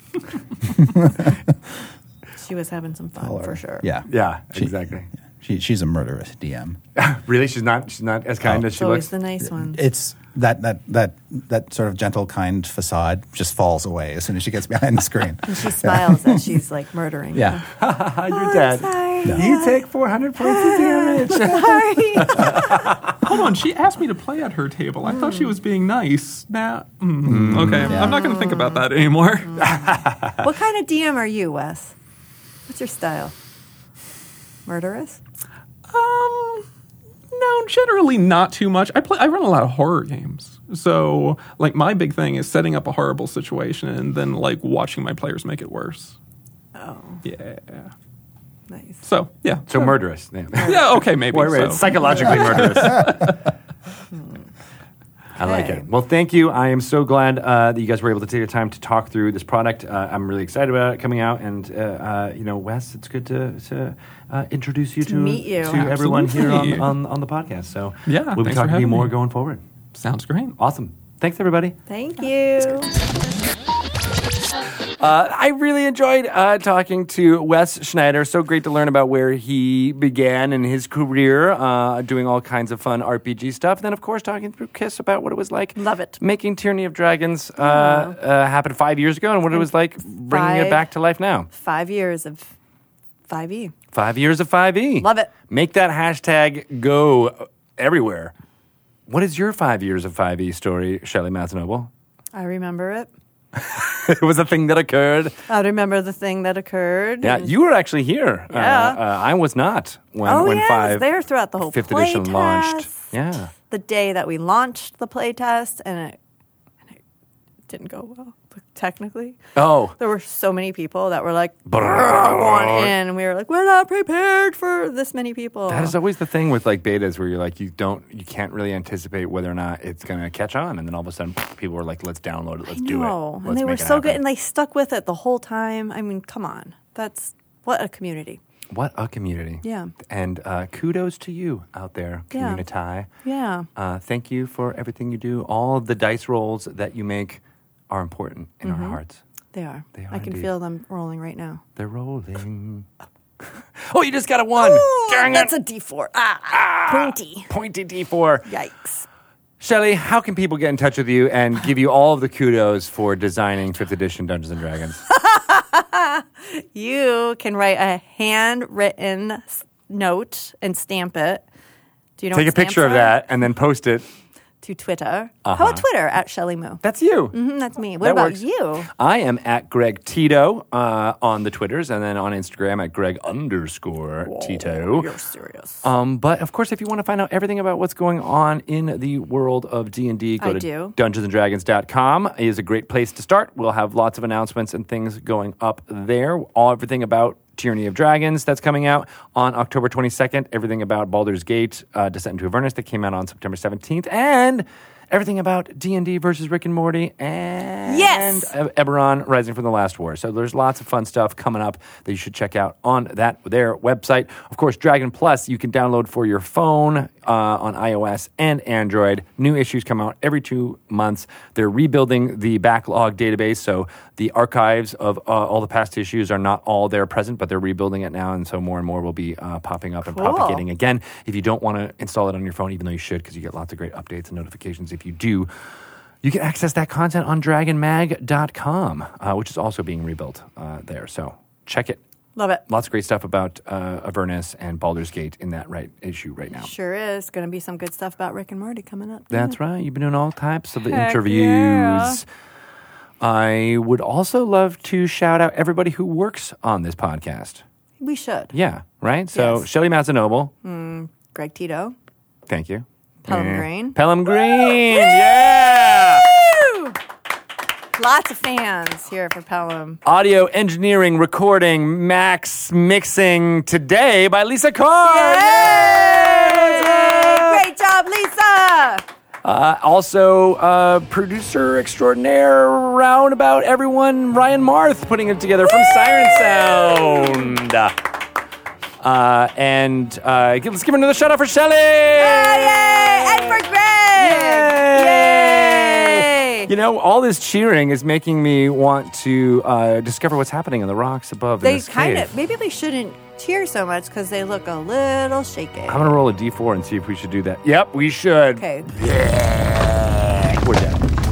She was having some fun for sure. Yeah. Yeah, She- exactly. She, she's a murderous DM. Really, she's not she's not as kind Oh. as It's she looks. always the nice one. It's that that that that sort of gentle, kind facade just falls away as soon as she gets behind the screen. and she smiles as she's like murdering. Yeah. Hi, Oh, you're I'm dead. sorry. You take 400 points of damage. Sorry. Hold on, she asked me to play at her table. I Mm. thought she was being nice. Now, mm, okay, I'm not going to think about that anymore. what kind of DM are you, Wes? What's your style? Murderous? Um, no, generally not too much. I play. I run a lot of horror games, so like my big thing is setting up a horrible situation and then like watching my players make it worse. Oh, Yeah. nice. So yeah. So murderous. Yeah, Yeah. Okay. Maybe. Wait, wait, so. psychologically murderous. I like Okay. it. Well, thank you. I am so glad uh, that you guys were able to take your time to talk through this product. Uh, I'm really excited about it coming out, and uh, uh, you know, Wes, it's good to, to uh, introduce you to, meet you. to everyone here Absolutely. on, on, on the podcast. So Yeah, we'll be thanks talking for to you having more me. going forward. Sounds great. Awesome. Thanks, everybody. Thank you. Uh, I really enjoyed uh, talking to Wes Schneider. So great to learn about where he began in his career, uh, doing all kinds of fun RPG stuff. And then, of course, talking through Kiss about what it was like. Love it. Making Tyranny of Dragons uh, uh, happen five years ago and what it was like bringing it Five. back to life now. Five years of E. 5e. Five years of 5e. Love it. Make that hashtag go everywhere. What is your five years of 5e story, Shelley Mathenoble? I remember it. it was a thing that occurred. I remember the thing that occurred. Yeah, and- you were actually here. Uh, Yeah. Uh, I was not when, oh, when yeah, I was five E there throughout the whole fifth Oh, play edition test. launched. Yeah. The day that we launched the playtest, and it, and it didn't go well, technically. Oh. There were so many people that were like, Brrrr. "I want in. And we were like, we're not prepared for this many people. That is always the thing with like betas where you're like you don't you can't really anticipate whether or not it's gonna catch on and then all of a sudden people were like, Let's download it, let's do no. it. and let's they were make it so good, happen." and they stuck with it the whole time. I mean, come on. That's what a community. what a community. Yeah. And uh, kudos to you out there, Yeah. community. Yeah. Uh, thank you for everything you do. All of the dice rolls that you make are important in our Mm-hmm. hearts. They are. They are I can indeed. feel them rolling right now. They're rolling. oh, you just got a one. Dang it. that's a D4. Ah, pointy. Pointy D4. Yikes. Shelly, how can people get in touch with you and give you all of the kudos for designing 5th edition Dungeons and Dragons? You can write a handwritten s- note and stamp it. Do you know Take a what picture of stamps are? that and then post it. to Twitter. How about Twitter at Shelly Moo? That's you. Mhm, that's me. What That about works. you? I am at Greg Tito uh, on the Twitters and then on Instagram at Greg underscore Tito. Oh, You're serious. Um, but of course, if you want to find out everything about what's going on in the world of D and D, go I to do. DungeonsandDragons.com is a great place to start. We'll have lots of announcements and things going up there. All everything about Tyranny of Dragons that's coming out on October 22nd. Everything about Baldur's Gate, uh, Descent into Avernus that came out on September 17th, and everything about D&D versus Rick and Morty and Yes! E- Eberron Rising from the Last War. So there's lots of fun stuff coming up that you should check out on that their website. Of course, Dragon Plus you can download for your phone uh, on iOS and Android. New issues come out every two months. They're rebuilding the backlog database, so the archives of uh, all the past issues are not all there present, but they're rebuilding it now, and so more and more will be uh, popping up and Cool. propagating again. If you don't want to install it on your phone, even though you should, because you get lots of great updates and notifications if you do, you can access that content on dragonmag.com, uh, which is also being rebuilt uh, there. So check it. Love it. Lots of great stuff about uh, Avernus and Baldur's Gate in that right issue right now. Sure is. Going to be some good stuff about Rick and Morty coming up. That's right. You've been doing all types of the Heck interviews. yeah. I would also love to shout out everybody who works on this podcast. We should. Yeah, right? So Yes. Mm. Shelley Mazzanoble, Greg Tito. Thank you. Pelham Yeah. Green. Pelham Green. Yeah. Lots of fans here for Pelham. Audio engineering, recording, max mixing today by Lisa Carr. Yay! Great job, Lisa. Uh, also, uh, producer extraordinaire roundabout everyone, Ryan Marth, putting it together from Siren Sound. Uh, and uh, give- let's give another shout out for Shelley. And for Greg. Yay. You know, all this cheering is making me want to uh, discover what's happening in the rocks above. in They this kind cave. of, maybe we shouldn't cheer so much because they look a little shaky. I'm gonna roll a d4 and see if we should do that. Yep, we should. Okay.